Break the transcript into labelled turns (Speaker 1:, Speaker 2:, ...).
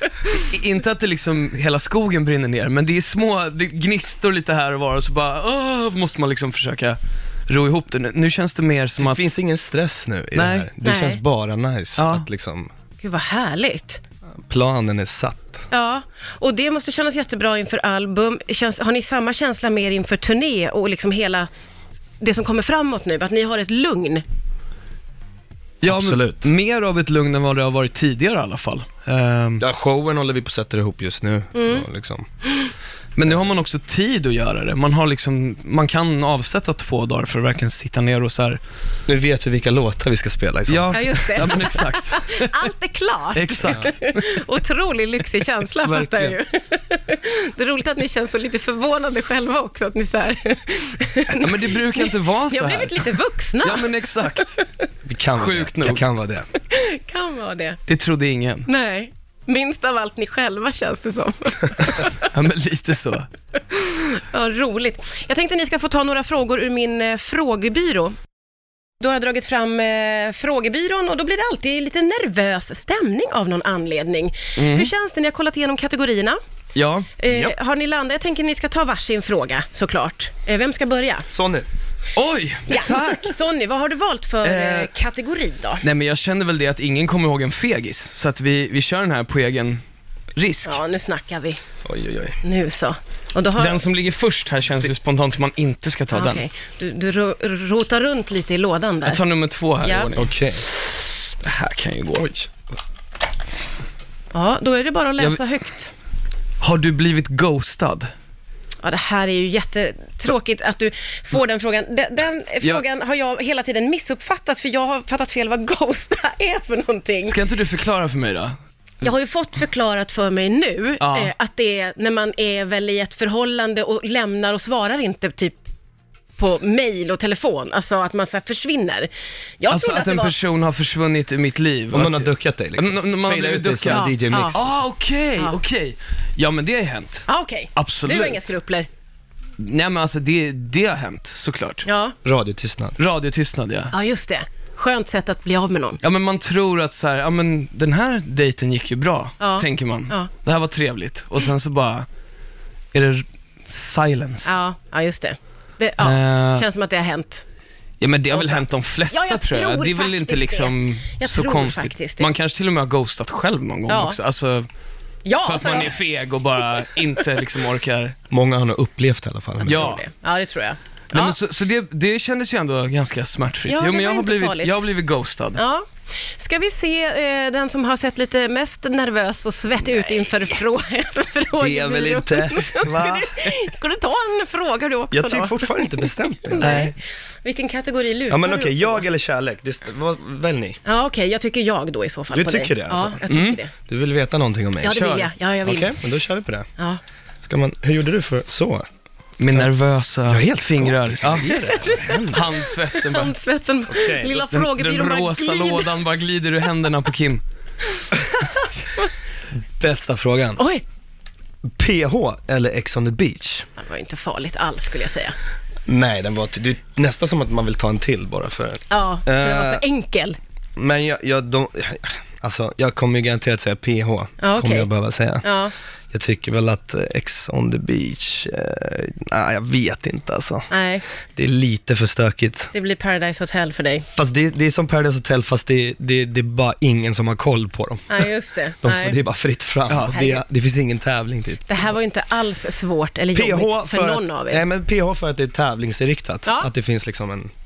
Speaker 1: inte att det liksom, hela skogen brinner ner, men det är små, det gnistor lite här och var och så bara, åh, måste man liksom försöka ro ihop det. Nu, nu känns det mer som
Speaker 2: Det
Speaker 1: att,
Speaker 2: finns ingen stress nu
Speaker 1: Nej.
Speaker 2: i det här. Det
Speaker 3: Nej.
Speaker 2: känns bara nice
Speaker 1: Ja.
Speaker 2: att liksom,
Speaker 3: Gud vad härligt.
Speaker 2: planen är satt.
Speaker 3: Ja, och det måste kännas jättebra inför album. Känns, har ni samma känsla mer inför turné och liksom hela det som kommer framåt nu? Att ni har ett lugn?
Speaker 1: ja, men
Speaker 2: Absolut.
Speaker 1: mer av ett lugn än vad det har varit tidigare i alla fall. Ehm,
Speaker 3: Mm.
Speaker 2: Ja, showen håller vi på att sätta ihop just nu. Och liksom,
Speaker 1: Men nu har man också tid att göra det. Man, har liksom, man kan avsätta två dagar för att verkligen sitta ner och så här.
Speaker 2: Nu vet vi vilka låtar vi ska spela liksom. i sommar.
Speaker 3: Ja, just det.
Speaker 1: ja men exakt.
Speaker 3: Allt är klart.
Speaker 1: Exakt.
Speaker 3: Otroligt lyxig känsla fattar jag ju. Det är roligt att ni känns så lite förvånade själva också, att ni så här...
Speaker 1: Ja, men det brukar inte vara
Speaker 3: Ni
Speaker 1: så
Speaker 3: har
Speaker 1: här.
Speaker 3: blivit lite vuxna,
Speaker 1: Ja men exakt.
Speaker 2: Vi kan
Speaker 1: Sjukt
Speaker 2: vara det.
Speaker 1: nog.
Speaker 2: Jag kan vara det.
Speaker 3: kan vara det.
Speaker 1: Det trodde ingen.
Speaker 3: Nej, minst av allt ni själva känns det som.
Speaker 1: Ja men lite så.
Speaker 3: Ja, roligt. Jag tänkte ni ska få ta några frågor ur min eh, frågebyrå. Då har jag dragit fram eh, frågebyrån och då blir det alltid lite nervös stämning av någon anledning. Hur känns det? Ni har kollat igenom kategorierna.
Speaker 1: Mm. Ja.
Speaker 3: Eh, Har ni landat? Jag tänker ni ska ta varsin fråga såklart. Eh, vem ska börja?
Speaker 2: Sonny,
Speaker 1: Oj, tack.
Speaker 3: Sonny, vad har du valt för eh,
Speaker 1: Eh,
Speaker 3: kategori då?
Speaker 1: Nej men jag kände väl det att ingen kommer ihåg en fegis, så att vi, vi kör den här på egen risk.
Speaker 3: Ja, nu snackar vi.
Speaker 2: oj oj oj.
Speaker 3: Nu så. Och då har...
Speaker 1: Den som ligger först här känns ju spontant som man inte ska ta
Speaker 3: Ah,
Speaker 1: den.
Speaker 3: okej. Du, du ro- rotar runt lite i lådan där.
Speaker 1: Jag tar nummer två här
Speaker 3: Ja.
Speaker 1: i ordning.
Speaker 2: Okej.
Speaker 1: Det här kan ju gå.
Speaker 3: Ja, då är det bara att
Speaker 1: Jag-
Speaker 3: läsa högt.
Speaker 1: Har du blivit ghostad?
Speaker 3: Ja, det här är ju jättetråkigt att du får den frågan. Den, den
Speaker 1: Ja.
Speaker 3: frågan har jag hela tiden missuppfattat, för jag har fattat fel vad ghosta är för någonting.
Speaker 1: Ska inte du förklara för mig då?
Speaker 3: Jag har ju fått förklarat för mig nu
Speaker 1: Ja.
Speaker 3: eh, att det är när man är väl i ett förhållande och lämnar och svarar inte typ på mail och telefon, alltså att man så här försvinner. Jag
Speaker 1: Alltså
Speaker 3: trodde
Speaker 1: att en
Speaker 3: det var...
Speaker 1: person har försvunnit ur mitt liv.
Speaker 2: Om
Speaker 1: och
Speaker 2: någon har
Speaker 1: att-
Speaker 2: duckat dig liksom.
Speaker 1: Om någon- någon har
Speaker 2: Faila
Speaker 1: blivit
Speaker 2: ut dig som
Speaker 3: duckad.
Speaker 2: DJ Mix.
Speaker 3: Ja.
Speaker 1: Ah, okej,
Speaker 3: Ja.
Speaker 1: okej. Ja men det har hänt.
Speaker 3: Ja, okej.
Speaker 1: Absolut.
Speaker 3: Du har inga skrupler.
Speaker 1: Nej men alltså det, det har hänt, såklart.
Speaker 3: Ja.
Speaker 2: Radiotystnad.
Speaker 1: Radiotystnad ja.
Speaker 3: ja, just det. Skönt sätt att bli av med någon.
Speaker 1: Ja men man tror att så här, ja men den här dejten gick ju bra,
Speaker 3: Ja.
Speaker 1: tänker man.
Speaker 3: Ja.
Speaker 1: Det här var trevligt. Och sen så bara, är det silence.
Speaker 3: Ja, ja just det. det ja.
Speaker 1: Eh.
Speaker 3: Känns som att det har hänt.
Speaker 1: Ja, men det har väl
Speaker 3: Och så-
Speaker 1: hänt de flesta
Speaker 3: Ja, jag
Speaker 1: tror
Speaker 3: tror
Speaker 1: jag. Det är väl
Speaker 3: faktiskt
Speaker 1: inte liksom
Speaker 3: det. Jag
Speaker 1: så
Speaker 3: tror
Speaker 1: konstigt.
Speaker 3: faktiskt det.
Speaker 1: Man kanske till och med har ghostat själv någon gång
Speaker 3: Ja.
Speaker 1: också. Alltså,
Speaker 3: Ja,
Speaker 1: för att
Speaker 3: så-
Speaker 1: man är feg och bara inte liksom orkar.
Speaker 2: Många har nog upplevt i alla fall.
Speaker 1: Ja.
Speaker 3: tror det. ja, det tror jag.
Speaker 1: Nej,
Speaker 3: Ja.
Speaker 1: men så så det, det kändes ju ändå ganska smärtfritt.
Speaker 3: Ja, det
Speaker 1: jo, men
Speaker 3: var
Speaker 1: jag, har
Speaker 3: inte
Speaker 1: blivit,
Speaker 3: farligt.
Speaker 1: jag har blivit ghostad.
Speaker 3: Ja. Ska vi se eh, den som har sett lite mest nervös och svettig ut inför frågan?
Speaker 2: Det är väl inte, va?
Speaker 3: Ska du ta en fråga du också
Speaker 2: Jag tycker
Speaker 3: då?
Speaker 2: fortfarande inte bestämt mig.
Speaker 1: Nej.
Speaker 3: Vilken kategori lutar
Speaker 2: Ja men
Speaker 3: du
Speaker 2: okej,
Speaker 3: åt?
Speaker 2: jag eller kärlek? Det, st- vad, välj ni.
Speaker 3: Ja, okej, jag tycker jag då i så fall
Speaker 2: Du
Speaker 3: på
Speaker 2: tycker
Speaker 3: dig.
Speaker 2: det, alltså?
Speaker 3: Ja, jag tycker det.
Speaker 2: Du vill veta någonting om mig?
Speaker 3: Ja, det
Speaker 2: Kör.
Speaker 3: vill jag. Ja, jag vill.
Speaker 2: Okej, men då kör vi på det.
Speaker 3: Ja.
Speaker 2: Ska man, hur gjorde du för så?
Speaker 1: Min nervösa
Speaker 2: är helt
Speaker 1: fingrar.
Speaker 2: skakig.
Speaker 1: Ja. Handsvetten bara.
Speaker 3: Handsvetten, lilla frågebyrån
Speaker 1: Den
Speaker 3: bara
Speaker 1: rosa
Speaker 3: glider.
Speaker 1: lådan bara glider ur händerna på Kim.
Speaker 2: Bästa frågan.
Speaker 3: Oj,
Speaker 2: PH eller Ex on the beach?
Speaker 3: det var ju inte farligt alls skulle jag säga.
Speaker 2: Nej, den var till, det är nästan som att man vill ta en till bara för...
Speaker 3: Ja, för jag var
Speaker 2: Eh.
Speaker 3: för enkel.
Speaker 2: Men jag, jag, de, alltså, jag kommer ju garanterat säga PH,
Speaker 3: okej.
Speaker 2: kommer jag behöva säga.
Speaker 3: Ja,
Speaker 2: Jag tycker väl att eh, Ex on the beach, eh, nej jag vet inte alltså.
Speaker 3: nej,
Speaker 2: Det är lite för stökigt.
Speaker 3: det blir Paradise Hotel för dig.
Speaker 2: Fast det, det är som Paradise Hotel fast det, det, det är bara ingen som har koll på dem.
Speaker 3: Nej, just det.
Speaker 2: De,
Speaker 3: Nej.
Speaker 2: det är bara fritt fram.
Speaker 1: Ja.
Speaker 2: och det, det finns ingen tävling typ.
Speaker 3: Det här var ju inte alls svårt eller
Speaker 2: PH
Speaker 3: jobbigt för,
Speaker 2: för,
Speaker 3: någon
Speaker 2: att,
Speaker 3: av
Speaker 2: Nej,
Speaker 3: er.
Speaker 2: men PH för att det är tävlingsinriktat.
Speaker 3: Ja.
Speaker 2: Att det finns liksom en,